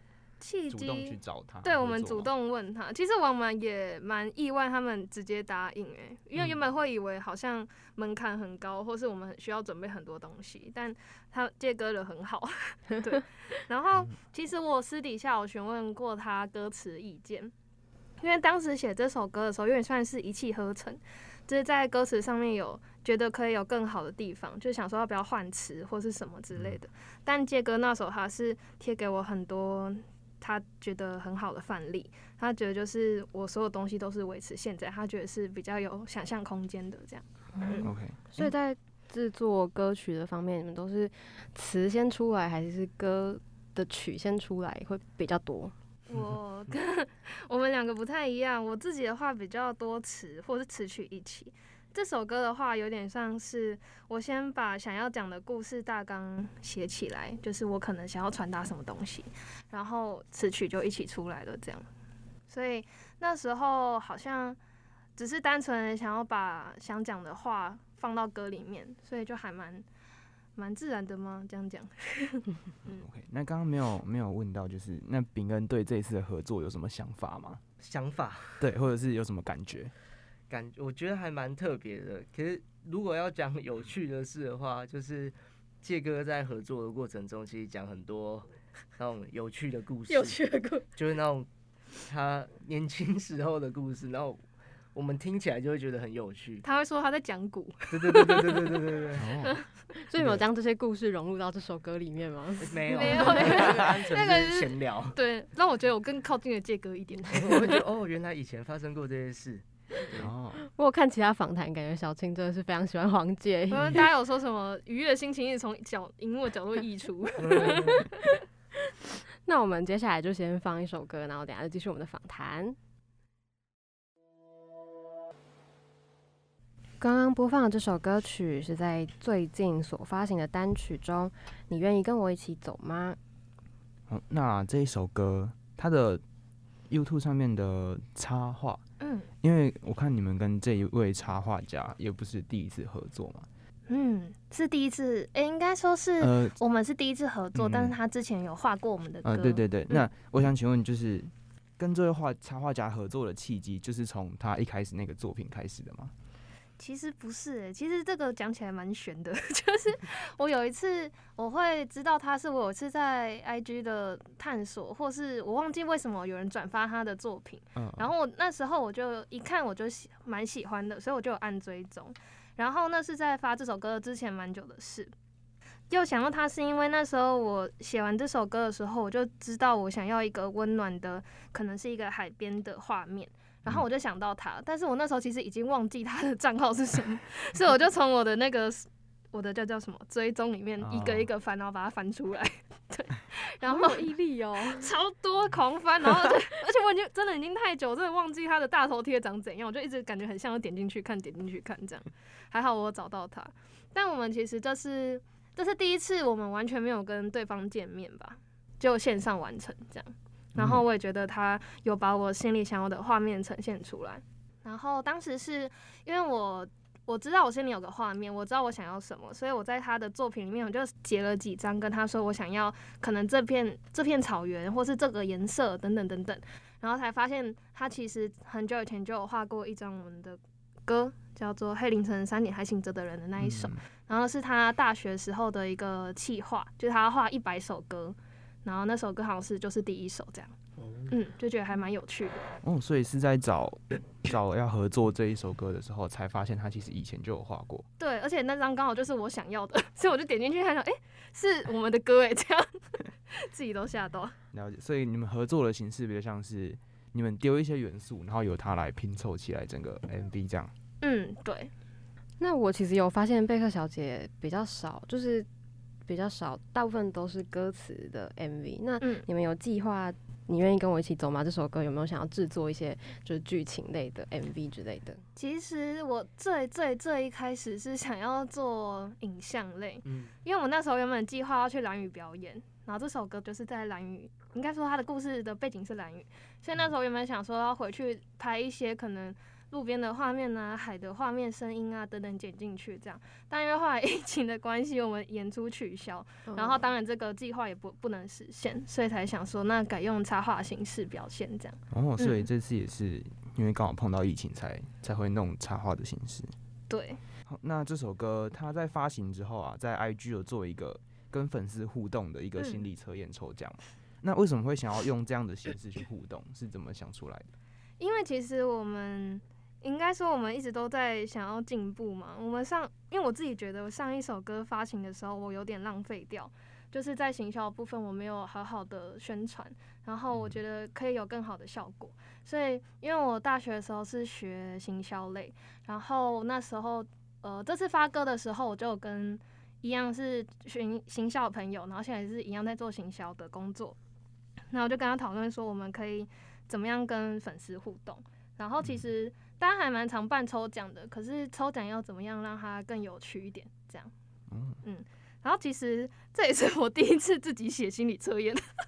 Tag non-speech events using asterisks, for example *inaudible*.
契主动去机。找他合作吗，对我们主动问他，其实我们也蛮意外，他们直接答应哎、因为原本会以为好像门槛很高，或是我们很需要准备很多东西，但他借歌的很好， *laughs* 对。然后其实我私底下有询问过他歌词意见，因为当时写这首歌的时候，有点算是一气呵成，就是在歌词上面有觉得可以有更好的地方，就想说要不要换词或是什么之类的。但杰哥那首他是贴给我很多他觉得很好的范例，他觉得就是我所有东西都是维持现在，他觉得是比较有想象空间的这样。 ，OK，所以在制作歌曲的方面，你们都是词先出来，还是歌的曲先出来会比较多？我跟我们两个不太一样，我自己的话比较多词或是词曲一起。这首歌的话，有点像是我先把想要讲的故事大纲写起来，就是我可能想要传达什么东西，然后词曲就一起出来了，这样。所以那时候好像只是单纯想要把想讲的话放到歌里面，所以就还蛮蛮自然的吗？这样讲。 OK，那刚刚没有没有问到，就是那秉恩对这一次的合作有什么想法吗？想法对，或者是有什么感觉？感我觉得还蛮特别的。可是如果要讲有趣的事的话， *laughs* 就是介哥在合作的过程中，其实讲很多那种有趣的故事，的故就是那种他年轻时候的故事，然后我们听起来就会觉得很有 *laughs* 趣。他会说他在讲古， *laughs* 对对对对对对对对对，哦，所以你们有将这些故事融入到这首歌里面吗？ *laughs* 没有没有 *laughs* 单那个纯是是闲聊。 *laughs* 对，让我觉得我更靠近了介哥一点。我会觉得哦，原来以前发生过这些事。哦，我有看其他访谈，感觉小青真的是非常喜欢黄玠。然后嗯大家有说什么愉悦的心情一直从角荧幕的角落溢出。那我们接下来就先放一首歌，然后等一下就继续我们的访谈。刚刚播放的这首歌曲是在最近所发行的单曲中，《你愿意跟我一起走吗》？好那这一首歌它的 YouTube 上面的插画 *laughs* 嗯因为我看你们跟这一位插画家也不是第一次合作嘛，嗯，是第一次，诶，应该说是、呃我们是第一次合作，嗯但是他之前有画过我们的歌。呃，对对嗯对，那我想请问，就是跟这位画插画家合作的契机，就是从他一开始那个作品开始的吗？其实不是、欸，其实这个讲起来蛮悬的， *laughs* 就是我有一次我会知道他是我有一次在 IG 的探索，或是我忘记为什么有人转发他的作品，嗯，然后我那时候我就一看我就喜蛮喜欢的，所以我就有按追踪。然后那是在发这首歌之前蛮久的事。又想到他是因为那时候我写完这首歌的时候，我就知道我想要一个温暖的，可能是一个海边的画面。然后我就想到他，但是我那时候其实已经忘记他的账号是什么，所以我就从我的那个我的叫叫什么追踪里面一个一个翻，然后把它翻出来。 *laughs* 对，然后好有毅力哦， *laughs* 超多狂翻，然后就而且我已经真的已经太久，真的忘记他的大头贴长怎样，我就一直感觉很像，要点进去看，点进去看这样。还好我有找到他，但我们其实这是这是第一次，我们完全没有跟对方见面吧，就线上完成这样。然后我也觉得他有把我心里想要的画面呈现出来。然后当时是因为我我知道我心里有个画面，我知道我想要什么，所以我在他的作品里面我就截了几张，跟他说我想要可能这片这片草原，或是这个颜色等等等等。然后才发现他其实很久以前就有画过一张我们的歌，叫做《黑凌晨三点还醒着的人》的那一嗯首。然后是他大学时候的一个企划，就是他要画一百首歌，然后那首歌好像是就是第一首这样，嗯，就觉得还蛮有趣的。哦，所以是在找找要合作这一首歌的时候，才发现他其实以前就有画过。对，而且那张刚好就是我想要的， *laughs* 所以我就点进去看到，哎、是我们的歌哎，这样 *laughs* 自己都吓到。了解，所以你们合作的形式比较像是你们丢一些元素，然后由他来拼凑起来整个 MV 这样。嗯，对， *laughs* 那我其实有发现贝克小姐比较少，就是比较少，大部分都是歌词的 MV。那嗯你们有计划？你愿意跟我一起走吗？这首歌有没有想要制作一些就是剧情类的 MV 之类的？其实我最最最一开始是想要做影像类， *laughs* 嗯，因为我那时候原本计划要去兰屿表演，然后这首歌就是在兰屿，应该说它的故事的背景是兰屿，所以那时候原本想说要回去拍一些可能路边的画面啊、海的画面、声音啊等等剪进去这样，但因为后来 *laughs* 疫情的关系，我们演出取消，嗯然后当然这个计划也不不能实现，所以才想说那改用插画形式表现这样。哦，所以嗯这次也是因为刚好碰到疫情才才会弄插画的形式。对，好，那这首歌它在发行之后啊，在 IG 有做一个跟粉丝互动的一个心嗯理测验抽奖。那为什么会想要用这样的形式去互动？是怎么想出来的？因为其实我们应该说我们一直都在想要进步嘛。我们上，因为我自己觉得我上一首歌发行的时候，我有点浪费掉，就是在行销部分我没有好好的宣传，然后我觉得可以有更好的效果。所以，因为我大学的时候是学行销类，然后那时候呃，这次发歌的时候，我就有跟一样是行行销的朋友，然后现在也是一样在做行销的工作。那我就跟他讨论说，我们可以怎么样跟粉丝互动。然后其实大家还蛮常办抽奖的，可是抽奖要怎么样让它更有趣一点？这样，嗯嗯。然后其实这也是我第一次自己写心理测验，